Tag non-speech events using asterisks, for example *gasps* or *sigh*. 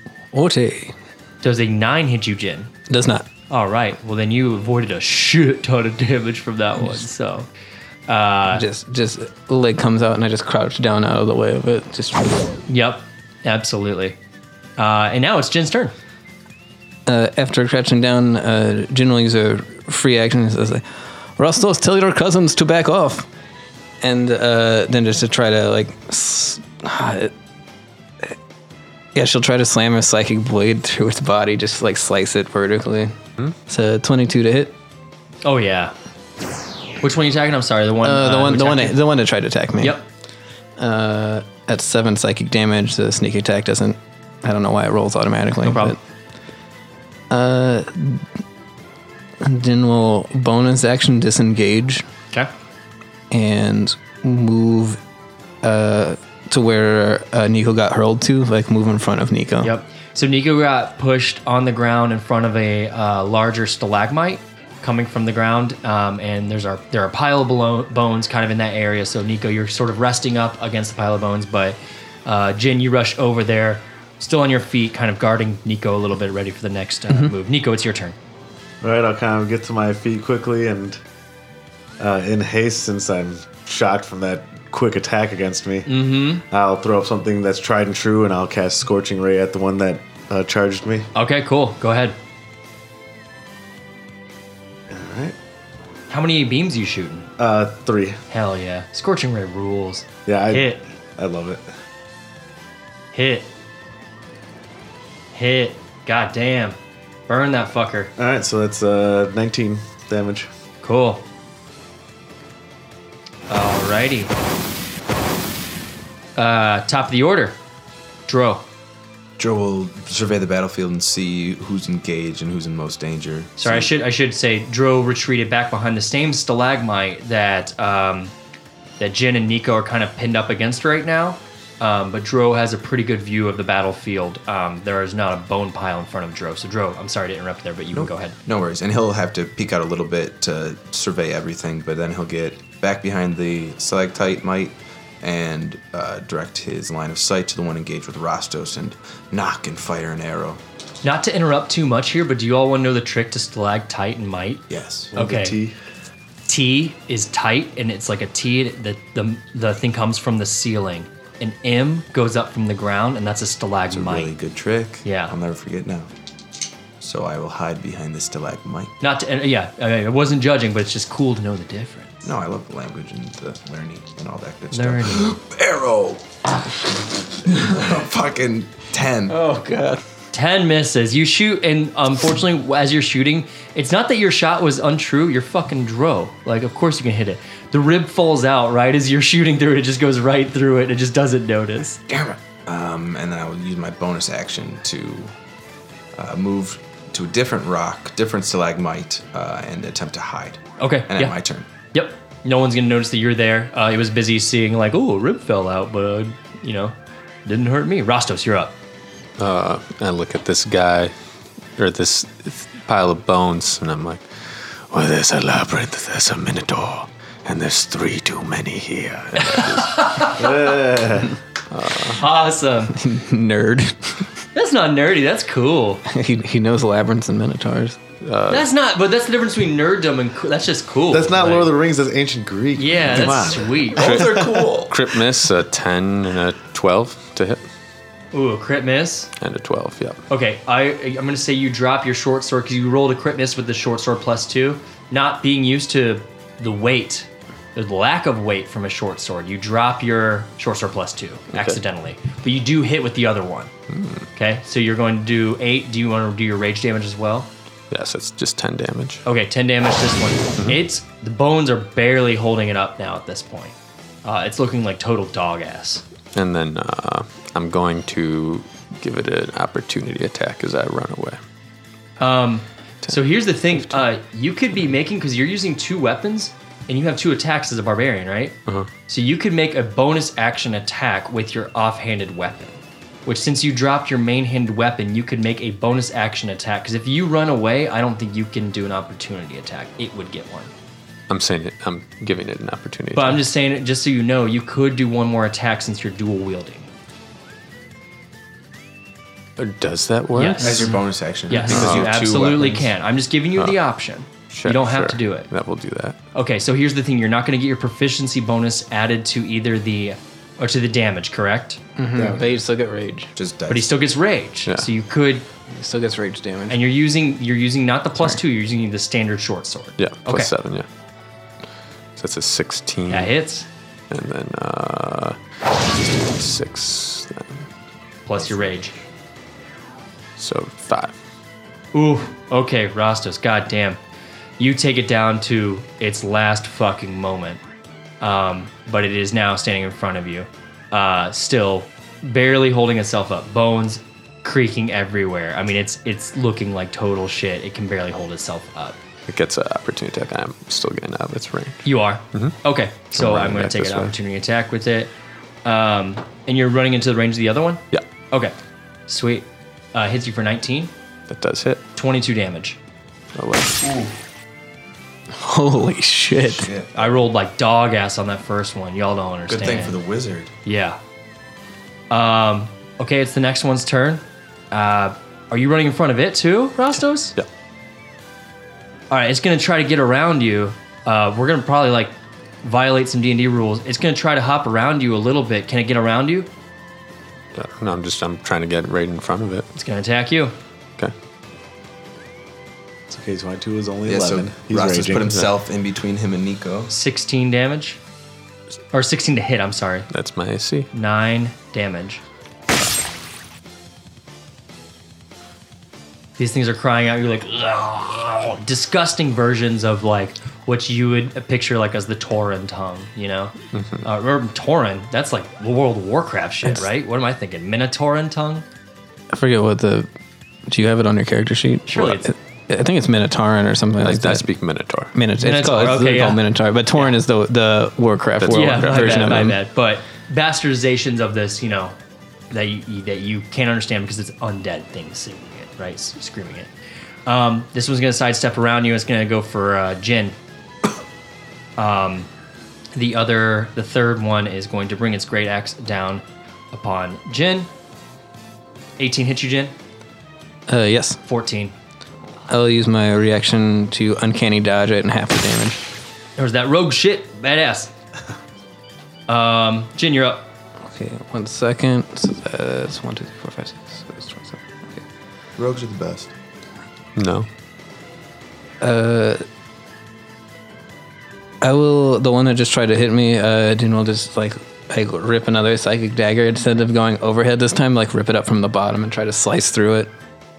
Orte Does a 9 hit you, Jin? does not. All right. Well, then you avoided a shit ton of damage from that one. So, just just leg comes out and I just crouch down out of the way of it. Just yep, absolutely. Uh, and now it's Jin's turn. uh, after crouching down, uh, Jin will use a free action and says, like, "Rostos, tell your cousins to back off," and uh, then just to try to like, s- ah, yeah, she'll try to slam a psychic blade through its body, just like slice it vertically. Hmm? It's a twenty-two to hit. Oh yeah. Which one are you attacking? I'm sorry. The one. Uh, the one, who the one, attacked that, the one that tried to attack me. you? Yep. At seven psychic damage, the sneak attack doesn't I don't know why it rolls automatically. No problem. but- uh, then we'll bonus action disengage Okay. and move uh, to where uh, Nico got hurled to, like move in front of Nico. Yep. So Nico got pushed on the ground in front of a uh, larger stalagmite coming from the ground, um, and there's our there are pile of belo- bones kind of in that area. So Nico, you're sort of resting up against the pile of bones, but uh, Jin, you rush over there, still on your feet, kind of guarding Nico a little bit, ready for the next uh, move. Nico, it's your turn. All right, I'll kind of get to my feet quickly and uh, in haste, since I'm shocked from that quick attack against me. Mm-hmm. I'll throw up something that's tried and true, and I'll cast Scorching Ray at the one that uh, charged me. Okay, cool. Go ahead. All right, How many beams you shooting? uh, three. Hell yeah, scorching ray rules. Yeah, I, Hit, I love it. hit, hit. God damn, burn that fucker. All right, so that's uh, 19 damage. Cool. Alrighty. Uh, top of the order, Dro. Joe will survey the battlefield and see who's engaged and who's in most danger. Sorry, I should I should say Dro retreated back behind the same stalagmite that um, that Jin and Nico are kind of pinned up against right now. Um, but Dro has a pretty good view of the battlefield. Um, there is not a bone pile in front of Dro. So Dro, I'm sorry to interrupt there, but you can go ahead. No worries. And he'll have to peek out a little bit to survey everything, but then he'll get back behind the stalactite mite and uh, direct his line of sight to the one engaged with Rostos and knock and fire an arrow. Not to interrupt too much here, but do you all want to know the trick to stalactite and mite? Yes. Okay. T. T is tight, and it's like a T. The the the thing comes from the ceiling. An M goes up from the ground, and that's a stalagmite. Really good trick. Yeah. I'll never forget now. So I will hide behind the stalagmite. Not to, and, yeah, I I wasn't judging, but it's just cool to know the difference. No, I love the language and the learning and all that good stuff. Learning. *gasps* *laughs* Arrow! *laughs* Fucking 10. Oh god. Ten misses. You shoot, and unfortunately, as you're shooting, it's not that your shot was untrue. You're fucking dro. Like, of course you can hit it. The rib falls out right as you're shooting through it. It just goes right through it. It just doesn't notice. Damn it. Um, and then I will use my bonus action to uh, move to a different rock, different stalagmite, uh, and attempt to hide. Okay. And yeah. at my turn. Yep. No one's gonna notice that you're there. Uh, it was busy seeing like, oh, a rib fell out, but you know, didn't hurt me. Rostos, you're up. I look at this guy or this pile of bones, and I'm like, well, there's a labyrinth, there's a minotaur, and there's three too many here. *laughs* And I just- Awesome. *laughs* Nerd. *laughs* that's not nerdy. That's cool. he, he knows labyrinths and minotaurs. that's not. But that's the difference between nerddom and cool. That's just cool. Uh, That's not Like, Lord of the Rings, that's ancient Greek. Yeah, Come that's on. sweet. Those are cool. Crit miss, a 10 and a 12 to hit, Ooh, crit miss. and a 12, yeah. Okay, I I'm gonna say you drop your short sword because you rolled a crit miss with the short sword plus two. Not being used to the weight, the lack of weight from a short sword, you drop your short sword plus two accidentally, but you do hit with the other one. Okay, so you're going to do eight. Do you want to do your rage damage as well? Yeah, so it's just 10 damage. Okay, 10 damage this one. It's the bones are barely holding it up now at this point. Uh, it's looking like total dog ass. And then uh, I'm going to give it an opportunity attack as I run away. So here's the thing: uh, you could be making because you're using two weapons and you have two attacks as a barbarian, right? Uh-huh. So you could make a bonus action attack with your offhanded weapon, which since you dropped your main-handed weapon, you could make a bonus action attack. Because if you run away, I don't think you can do an opportunity attack. It would get one. I'm saying it, I'm giving it an opportunity. But I'm attack. just saying, just so you know, you could do one more attack since you're dual wielding. Does that work? Yes. As your bonus action. Yes, Because you you have two absolutely weapons. can. I'm just giving you the option. Sure, you don't have sure. to do it. That will do that. Okay, so here's the thing: you're not going to get your proficiency bonus added to either the or to the damage, correct? But he still get rage. Just dice. But he still gets rage. So you could, He still gets rage damage. and you're using you're using not the plus two, you're using the standard short sword. Yeah, Okay. plus seven, yeah. So that's a 16. That hits. And then uh, six, then. Plus your rage. so five. Ooh. Okay, Rostos. Goddamn. You take it down to its last fucking moment. Um, but it is now standing in front of you, uh, still barely holding itself up. Bones creaking everywhere. I mean, it's it's looking like total shit. It can barely hold itself up. It gets an opportunity attack. I'm still getting out of its range. You are okay. So Mm-hmm. running I'm going to back take this an way. opportunity attack with it. Um, and you're running into the range of the other one. Yeah, Okay, sweet. Uh, hits you for 19, that does hit. 22 damage. Oh, well. Holy shit. I rolled like dog ass on that first one. Y'all don't Good understand. thing for the wizard. Yeah. Um. Okay, it's the next one's turn. Uh, are you running in front of it too, Rostos? Yeah. All right, it's gonna try to get around you. Uh, we're gonna probably like violate some D and D rules. It's gonna try to hop around you a little bit. Can it get around you? Uh, No, I'm just I'm trying to get right in front of it. It's gonna attack you. Okay. It's okay. So my two is only Yeah, eleven. so He's Ross has raging. put himself in between him and Nico. 16 damage, or 16 to hit. I'm sorry. That's my AC. Nine damage. These things are crying out. You're like "Ugh." disgusting versions of like what you would picture like as the Tauren tongue, you know? Uh, remember Tauren? That's like World of Warcraft shit, right? What am I thinking? Minotauran tongue? I forget what the. Do you have it on your character sheet? Surely Well, it's- I I think it's Minotauran or something I, like I that. speak Minotaur. Minotaur. It's Minotaur, called, it's okay, called yeah. Minotaur, but Torn is the the Warcraft That's- world yeah, my version bad, of my him. bad. But bastardizations of this, you know, that you, that you can't understand because it's undead things singing it, right? S- Screaming it. Um, this one's gonna sidestep around you. It's gonna go for uh, Jin. *coughs* um, the other, the third one is going to bring its great axe down upon Jin. 18 hits you, Jin. Uh, yes, 14. I'll use my reaction to uncanny dodge it and half the damage. There was that rogue shit, *laughs* badass. um, Jin, you're up. Okay, one second. So that's one, two, three, four, five, six, seven, eight, nine, ten, eleven. Rogues are the best. No. Okay. Uh, I will. The one that just tried to hit me, uh, Jin will just like like rip another psychic dagger instead of going overhead this time. Like rip it up from the bottom and try to slice through it.